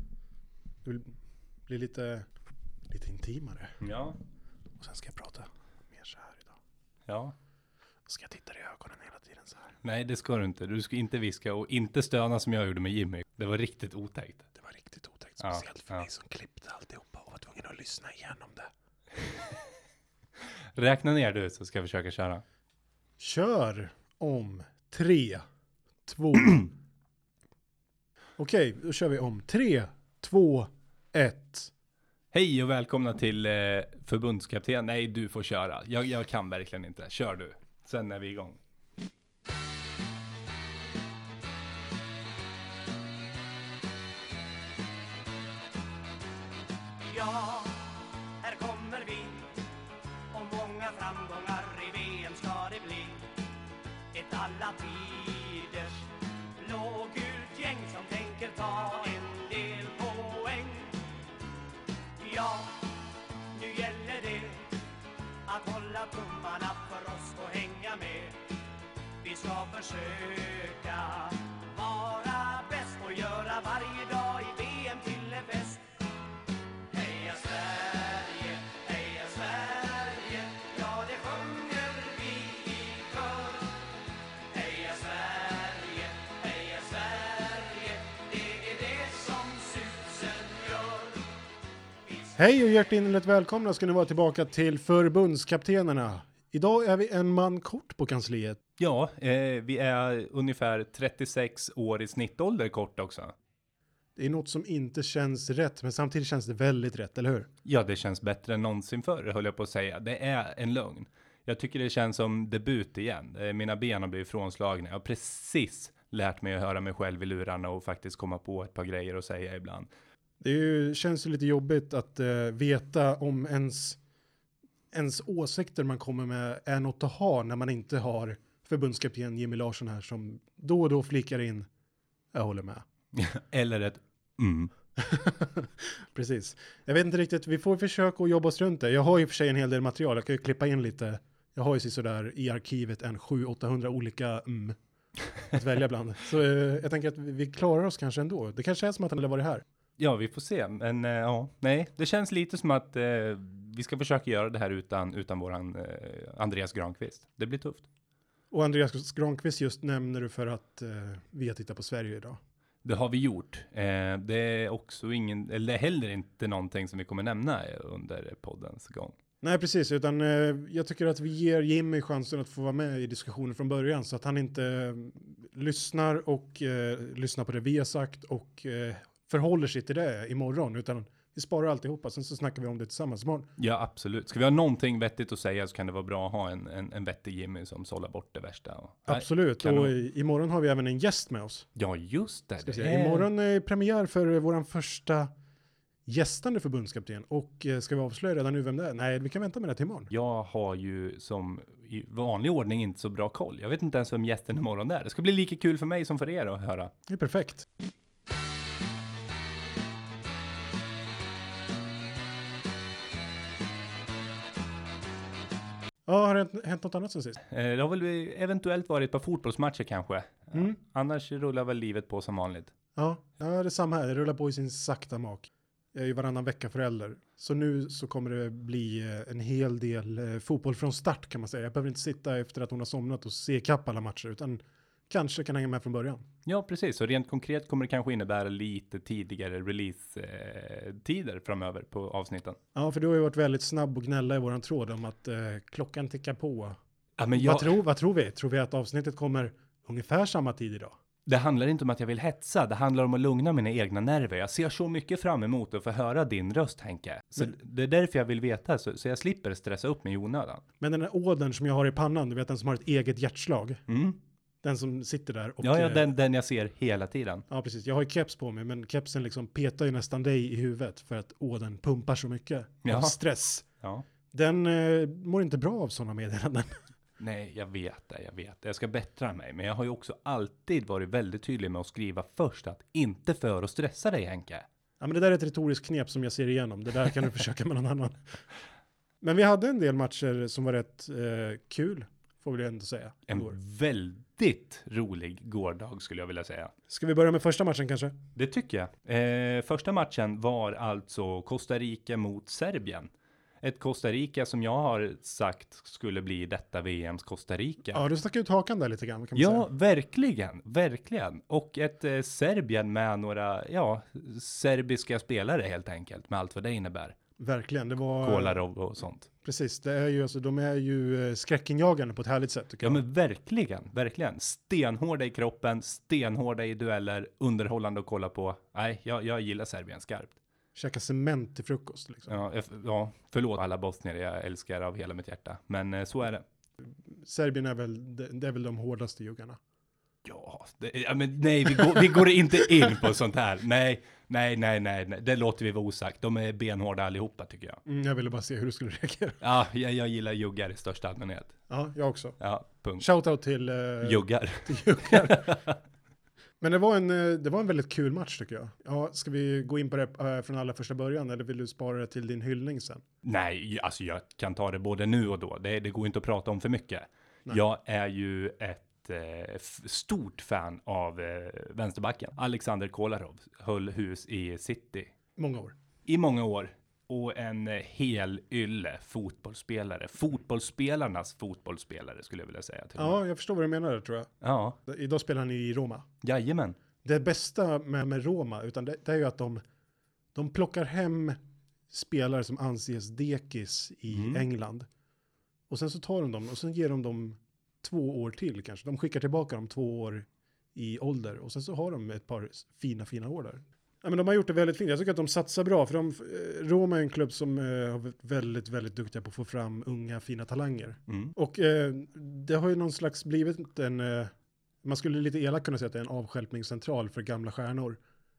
Det vill bli lite, lite intimare. Ja. Och sen ska jag prata mer så här idag. Ja. Och ska jag titta dig i ögonen hela tiden så här. Nej, det ska du inte. Du ska inte viska och inte stöna som jag gjorde med Jimmy. Det var riktigt otäckt. Det var riktigt otäckt. Ja, Speciellt för ja. mig som klippte alltihopa och var tvungen att lyssna igenom det. Räkna ner du så ska jag försöka köra. Kör om tre, två. Okej, då kör vi om tre, två, ett. Hej och välkomna till eh, förbundskapten. Nej, du får köra. Jag, jag kan verkligen inte. Kör du. Sen är vi igång. Ja, här kommer vi Och många framgångar i VM ska det bli Ett alla tiders blågult gäng som tänker ta en del poäng Ja, nu gäller det att hålla tummarna för oss och hänga med Vi ska försöka vara bäst och göra varje dag i VM till en fest Heja Sverige, heja Sverige, ja det sjunger vi i kör. Heja Sverige, heja Sverige, det är det som susen gör. Hej och hjärtinnerligt välkomna ska ni vara tillbaka till förbundskaptenerna. Idag är vi en man kort på kansliet. Ja, eh, vi är ungefär 36 år i snittålder kort också. Det är något som inte känns rätt, men samtidigt känns det väldigt rätt, eller hur? Ja, det känns bättre än någonsin förr, höll jag på att säga. Det är en lögn. Jag tycker det känns som debut igen. Eh, Mina ben har blivit frånslagna. Jag har precis lärt mig att höra mig själv i lurarna och faktiskt komma på ett par grejer att säga ibland. Det är ju, känns ju lite jobbigt att eh, veta om ens, ens åsikter man kommer med är något att ha när man inte har förbundskapten Jimmy Larsson här som då och då flikar in. Jag håller med. Eller ett mm. Precis. Jag vet inte riktigt, vi får försöka att jobba oss runt det. Jag har ju i och för sig en hel del material, jag kan ju klippa in lite. Jag har ju sådär i arkivet en 700-800 olika mm att välja bland. Så eh, jag tänker att vi- vi klarar oss kanske ändå. Det kanske är som att han hade varit här. Ja, vi får se. Men eh, ja, nej, det känns lite som att eh, vi ska försöka göra det här utan, utan våran eh, Andreas Granqvist. Det blir tufft. Och Andreas Granqvist just nämner du för att eh, vi har tittat på Sverige idag. Det har vi gjort. Eh, det är också ingen, eller heller inte någonting som vi kommer nämna eh, under poddens gång. Nej, precis, utan eh, jag tycker att vi ger Jimmy chansen att få vara med i diskussionen från början så att han inte eh, lyssnar och eh, lyssnar på det vi har sagt och eh, förhåller sig till det imorgon, utan vi sparar alltihopa, sen så snackar vi om det tillsammans imorgon. Ja, absolut. Ska vi ha någonting vettigt att säga så kan det vara bra att ha en, en, en vettig Jimmy som sållar bort det värsta. Och, Absolut, kanon. och i, imorgon har vi även en gäst med oss. Ja, just det. Ska vi det se. är- Imorgon är premiär för eh, våran första gästande förbundskapten och eh, ska vi avslöja redan nu vem det är? Nej, vi kan vänta med det till imorgon. Jag har ju som i vanlig ordning inte så bra koll. Jag vet inte ens vem gästen imorgon är. Det ska bli lika kul för mig som för er att höra. Det är perfekt. Ja, har det hänt- hänt något annat sen sist? Eh, Det har väl eventuellt varit ett par fotbollsmatcher kanske. Mm. Annars rullar väl livet på som vanligt. Ja, ja det är samma här. Det rullar på i sin sakta mak. Jag är ju varannan vecka förälder. Så nu så kommer det bli eh, en hel del eh, fotboll från start kan man säga. Jag behöver inte sitta efter att hon har somnat och se kapp alla matcher utan kanske kan hänga med från början. Ja, precis. Så rent konkret kommer det kanske innebära lite tidigare release-tider framöver på avsnitten. Ja, för du har ju varit väldigt snabb och gnälla i våran tråd om att eh, klockan tickar på. Ja, men Vad, tror, vad tror vi? Tror vi att avsnittet kommer ungefär samma tid idag? Det handlar inte om att jag vill hetsa, det handlar om att lugna mina egna nerver. Jag ser så mycket fram emot att få höra din röst Henke. Så det är därför jag vill veta, så, så jag slipper stressa upp mig i onödan. Men den här ådern som jag har i pannan, du vet den som har ett eget hjärtslag. Mm. Den som sitter där och... Ja, ja, eh, den, den jag ser hela tiden. ja, precis. Jag har ju keps på mig, men kepsen liksom petar ju nästan dig i huvudet för att ådern pumpar så mycket av Jaha. stress. Ja. Den eh, mår inte bra av sådana meddelanden. Nej, jag vet det, jag vet det. Jag ska bättra mig, men jag har ju också alltid varit väldigt tydlig med att skriva först att inte för att stressa dig Henke. Ja, men det där är ett retoriskt knep som jag ser igenom. Det där kan du försöka med någon annan. Men vi hade en del matcher som var rätt eh, kul, får vi ändå säga. igår. En väldigt rolig gårdag skulle jag vilja säga. Ska vi börja med första matchen kanske? Det tycker jag. Eh, första matchen var alltså Costa Rica mot Serbien. Ett Costa Rica som jag har sagt skulle bli detta VMs Costa Rica. Ja, du stack ut hakan där lite grann kan man Ja, säga. verkligen, verkligen. Och ett eh, Serbien med några, ja, serbiska spelare helt enkelt, med allt vad det innebär. Verkligen, det var... Kolarov och sånt. Precis, det är ju, alltså, de är ju eh, skräckinjagande på ett härligt sätt tycker Ja, jag. men verkligen, verkligen. Stenhårda i kroppen, stenhårda i dueller, underhållande att kolla på. Nej, jag, jag gillar Serbien skarpt. Käka cement till frukost liksom. Ja, jag, ja, förlåt alla bosnier jag älskar av hela mitt hjärta, men eh, så är det. Serbien är väl, det, det är väl de hårdaste juggarna. Ja, det, ja men nej, vi går, vi går inte in på sånt här. Nej, nej, nej, nej, nej, det låter vi vara osagt. De är benhårda allihopa tycker jag. Mm, jag ville bara se hur du skulle reagera. Ja, jag, jag gillar juggar i största allmänhet. Ja, jag också. Ja, punkt. Shoutout till... eh, Juggar. Men det var, en, eh, det var en väldigt kul match tycker jag. Ja, ska vi gå in på det eh, från allra första början eller vill du spara det till din hyllning sen? Nej, alltså jag kan ta det både nu och då. Det, det går inte att prata om för mycket. Jag är ju ett eh, f- stort fan av eh, vänsterbacken. Alexander Kolarov höll hus i City Många år. i många år och en eh, hel ylle fotbollsspelare. Fotbollsspelarnas fotbollsspelare skulle jag vilja säga. Till ja. Ja, jag förstår vad du menar där, tror jag. ja, Idag spelar han i Roma. jajamän. Det bästa med, med Roma, utan det, det är ju att de, de plockar hem spelare som anses dekis i England. Och sen så tar de dem och sen ger de dem två år till kanske. De skickar tillbaka dem två år i ålder och sen så har de ett par s- fina, fina år där. Ja, men de har gjort det väldigt fint. Jag tycker att de satsar bra, för de, eh, Roma är en klubb som eh, har varit väldigt, väldigt duktiga på att få fram unga, fina talanger. Mm. Och eh, det har ju någon slags blivit en, eh, man skulle lite elakt kunna säga att det är en avstjälpningscentral för gamla stjärnor.